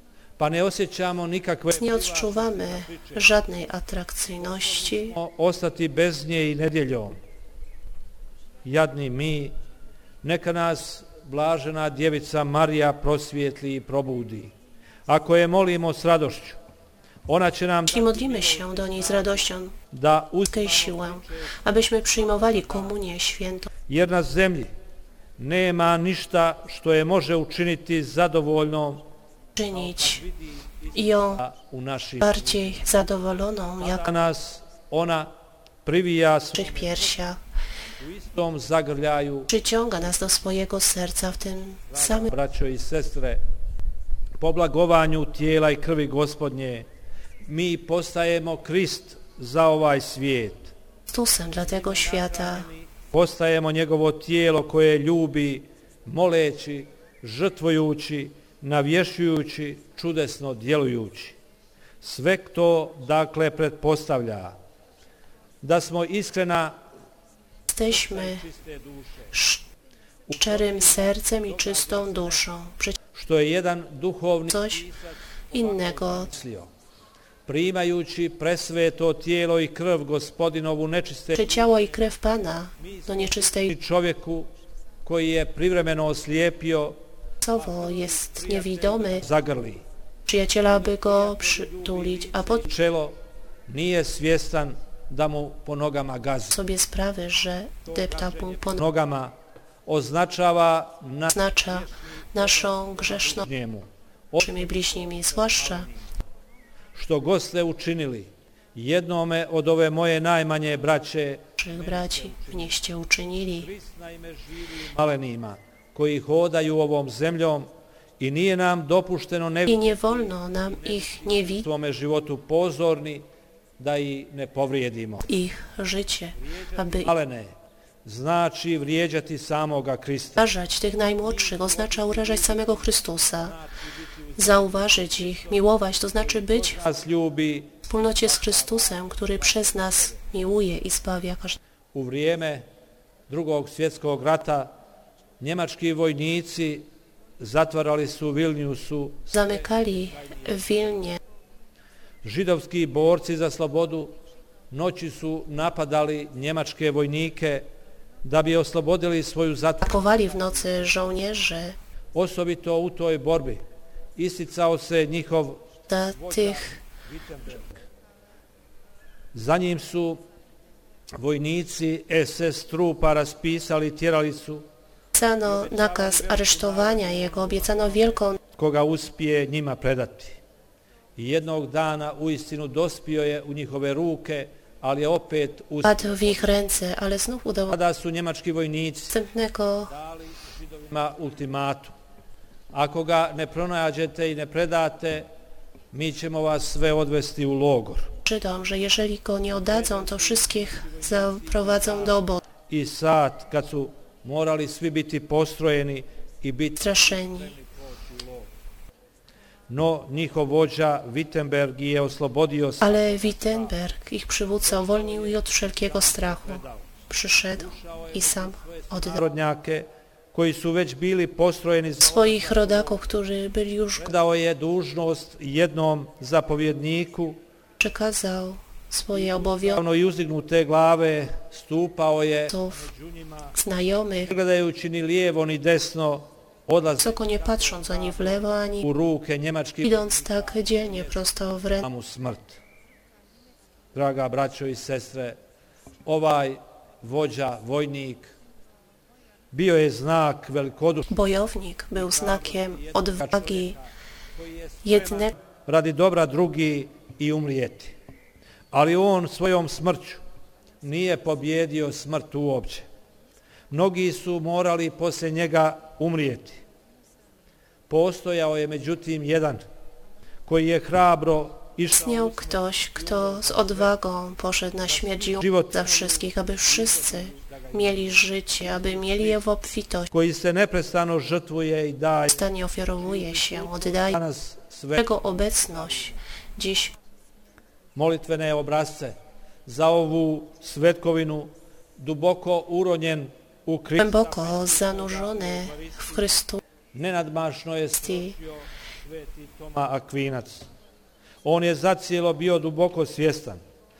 pa ne osjećamo nikakve nie odczuwamy żadnej atrakcyjności, ostati bez nje i nedjeljom. Jadni mi, neka nas blažena djevica Marija prosvijetli i probudi. Ako je molimo s radošću, ona će nam i modlimy się do niej z radością, da uz... tej siłę, abyśmy przyjmowali komunię świętą. jer na zemlji nema ništa što je može učiniti zadovoljnom czynić ją a u našim. bardziej zadowoloną jak Na nas ona privija w naszych piersiach. svom zagrljaju Przyciąga nas do swojego serca w tym samym braćo i sestre, po blagovanju tijela i krvi gospodnje, mi postajemo Krist za ovaj svijet. Chrystusem dla tego świata. Postajemo njegovo tijelo koje ljubi, moleći, žrtvujući, navješujući, čudesno djelujući. Sve to, dakle, pretpostavlja da smo iskrena Jesteśmy sz- szczerym sercem i czystą duszą. Przecież što je jedan duhovni coś innego mislio. Primajući presveto tijelo i krv gospodinovu nečiste czy ciało i krew Pana do nieczystej čovjeku koji je privremeno oslijepio duchowo jest niewidomy. zagrli. Przyjaciela, by go przytulić, a pod Čelo nije svjestan da mu po nogama gazi. sobie sprawy, że deptał mu ponad Nogama označava na oznacza naszą grzeszną njemu. naszymi bliźnimi, zwłaszcza Ono Što god ste učinili jednome od ove moje najmanje braće naszych braci. Mnieście uczynili. malenima koji hodaju ovom zemljom i nije nam dopušteno ne I nie wolno nam ich nie widzieć, svome životu pozorni da i ne povrijedimo. ich życie, aby Malene znači vrijeđati samoga Krista. urażać tych najmłodszych, oznacza urażać samego Chrystusa. Zauważyć ich, miłować, to znaczy być Nas ljubi w wspólnocie z Chrystusem, który przez nas miłuje i zbawia każdego. u vrijeme drugog svjetskog rata njemački vojnici zatvarali su u Vilniusu Zamykali w Wilnie židovski borci za slobodu noći su napadali njemačke vojnike da bi oslobodili svoju zatvor. atakowali w nocy żołnierzy Osobito u toj borbi isticao se njihov dla tych Za njim su vojnici SS trupa raspisali tjeralicu obiecano nakaz aresztowania jego, obiecano wielką koga uspije njima predati. i jednog dana uistinu dospio je u njihove ruke, ali je opet uz... Padł w ich ręce, ale znów udało Tada su njemački vojnici następnego dali židovima ultimatum. Ako ga ne pronađete i ne predate, mi ćemo vas sve odvesti u logor. Żydom, że jeżeli go nie oddadzą, to wszystkich zaprowadzą do obozu, I sad, kad su morali svi biti postrojeni i biti... straszeni. No, njihov vođa Wittenberg je oslobodio se Ale Wittenberg, ich przywódca, uwolnił ich od wszelkiego strachu. Przyszedł i sam oddał narodnjake koji su već bili postrojeni za swoich rodaków, którzy byli już go- dao je dužnost jednom zapovjedniku, przekazał swoje obowiązki javno i uzdignute glave stupao je, znajomych, ne gledajući ni lijevo ni desno, odlaze wysoko nie patrząc ani w lewo, ani u ruke njemačkih idąc tak dzielnie prosto w ręce. mu smrt. Draga braćo i sestre, ovaj vođa, vojnik, bio je znak velikodušnosti Bojownik był znakiem odwagi jednego radi dobra drugi i umrijeti. Ali on svojom smrću nije pobjedio smrt uopće. Mnogi su morali poslije njega umrijeti. Postojao je međutim jedan koji je hrabro išao Istniał ktoś, kto z odwagą poszedł na śmierć i umarł za wszystkich, aby wszyscy mieli życie, aby mieli je w obfitości. koji se neprestano žrtvuje i daje Stanie ofiarowuje się, oddaje danas sve jego obecność. Dziś molitvene obrazce za ovu svetkovinu duboko uronjen u Kristu. głęboko zanurzony w Chrystusie Nenadmašno je Sveti Toma Akvinac. On je zacijelo bio duboko svjestan